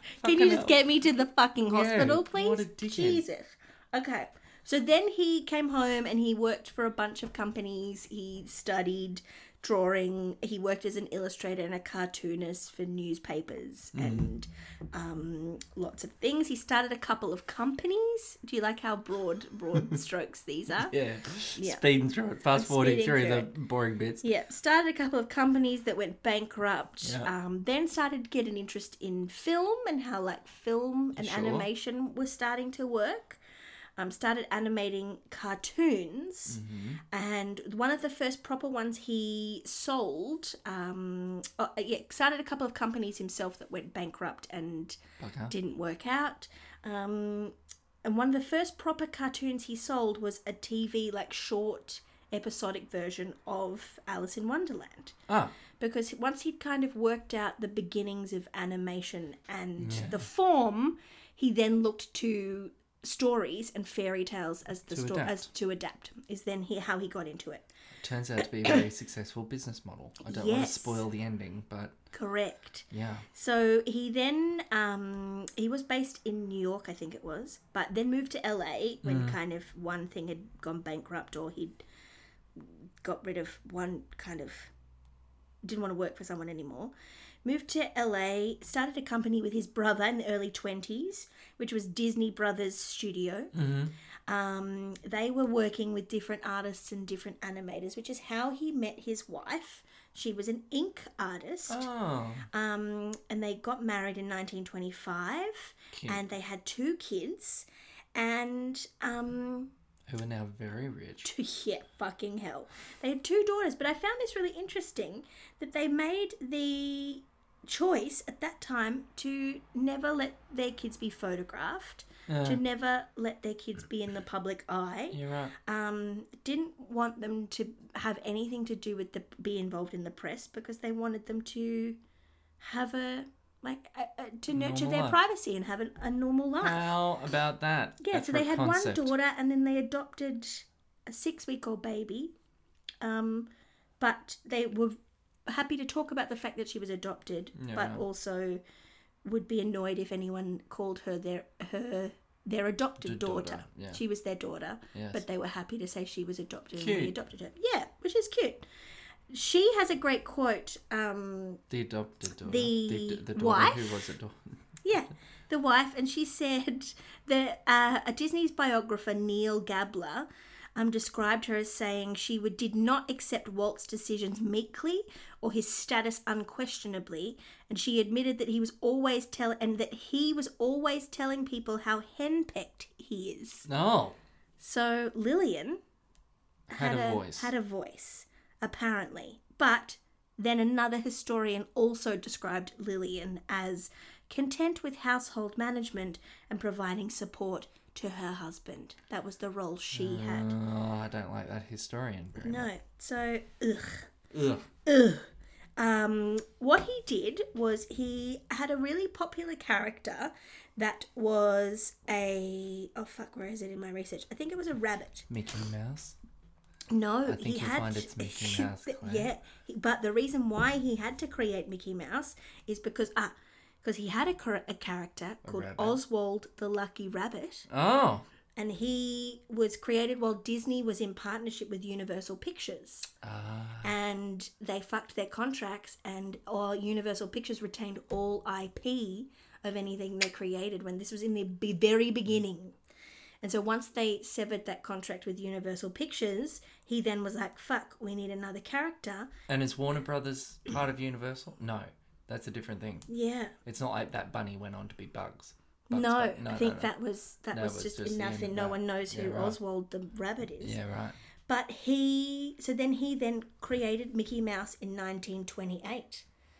Can you just get me to the fucking hospital, please? what a dickhead. Jesus. Okay. So then he came home and he worked for a bunch of companies. He studied drawing. He worked as an illustrator and a cartoonist for newspapers Hmm. and um, lots of things. He started a couple of companies. Do you like how broad, broad strokes these are? Yeah. Yeah. Speeding through it, fast forwarding speeding through through the boring bits. Yeah, started a couple of companies that went bankrupt. Yeah. Um, then started to get an interest in film and how like film and Sure. animation was starting to work. Um, started animating cartoons, and one of the first proper ones he sold. Um, oh, yeah, started a couple of companies himself that went bankrupt and Bugger. didn't work out. Um, and one of the first proper cartoons he sold was a TV, like short episodic version of Alice in Wonderland. Ah, Because once he'd kind of worked out the beginnings of animation and the form, he then looked to stories and fairy tales as the To sto- adapt. as to adapt is then he, how he got into it. turns out to be a very successful business model. I don't want to Yes. spoil the ending, but Correct. yeah. So he then um, he was based in New York, I think it was, but then moved to LA when kind of one thing had gone bankrupt or he'd got rid of one kind of didn't want to work for someone anymore. Moved to LA, started a company with his brother in the early twenties, which was Disney Brothers Studio. Um, they were working with different artists and different animators, which is how he met his wife. She was an ink artist. Oh, Um, and they got married in 1925 Cute. and they had two kids. And, um, who are now very rich. yeah, fucking hell. They had two daughters, but I found this really interesting that they made the choice at that time to never let their kids be photographed, to Yeah, never let their kids be in the public eye you're right. um, didn't want them to have anything to do with the be involved in the press because they wanted them to have a like a, a, to nurture Normal their life. privacy and have an, a normal life. How about that? yeah, That's so they for a had concept. one daughter and then they adopted a six-week-old baby, um, but they were happy to talk about the fact that she was adopted, Yeah, but right. also would be annoyed if anyone called her their her their adopted The daughter. daughter, yeah. She was their daughter Yes. but they were happy to say she was adopted and we Cute. adopted her. Yeah, which is cute. She has a great quote. Um, the adopted daughter. the the daughter wife. who was adopted. yeah, the wife, and she said that uh, a Disney's biographer, Neil Gabler, um, described her as saying she would, did not accept Walt's decisions meekly or his status unquestionably, and she admitted that he was always tell and that he was always telling people how henpecked he is. No. So Lillian Had a voice. Had a voice, apparently. But then another historian also described Lillian as content with household management and providing support to her husband. That was the role she Ah. had. Oh, I don't like that historian very No, so ugh, much. Ugh. ugh. Um, what he did was he had a really popular character that was a oh fuck where is it in my research? I think it was a rabbit. Mickey Mouse. No, think he you'll had. find it's Mickey Mouse, but- Claire. yeah, he- but the reason why he had to create Mickey Mouse is because ah, because he had a, char- a character called rabbit. Oswald the Lucky Rabbit, Oh, and he was created while Disney was in partnership with Universal Pictures, ah, and they fucked their contracts, and or Universal Pictures retained all IP of anything they created when this was in the be- very beginning. And so once they severed that contract with Universal Pictures, he then was like, fuck, we need another character. and is Warner Brothers part of Universal? No, that's a different thing. Yeah. It's not like that bunny went on to be Bugs. Bugs no, Bun- I think no. that was that No, it was was just, just the end nothing. of No that. one knows who Yeah, right. Oswald the rabbit is. Yeah, right. But he so then he then created Mickey Mouse in 1928,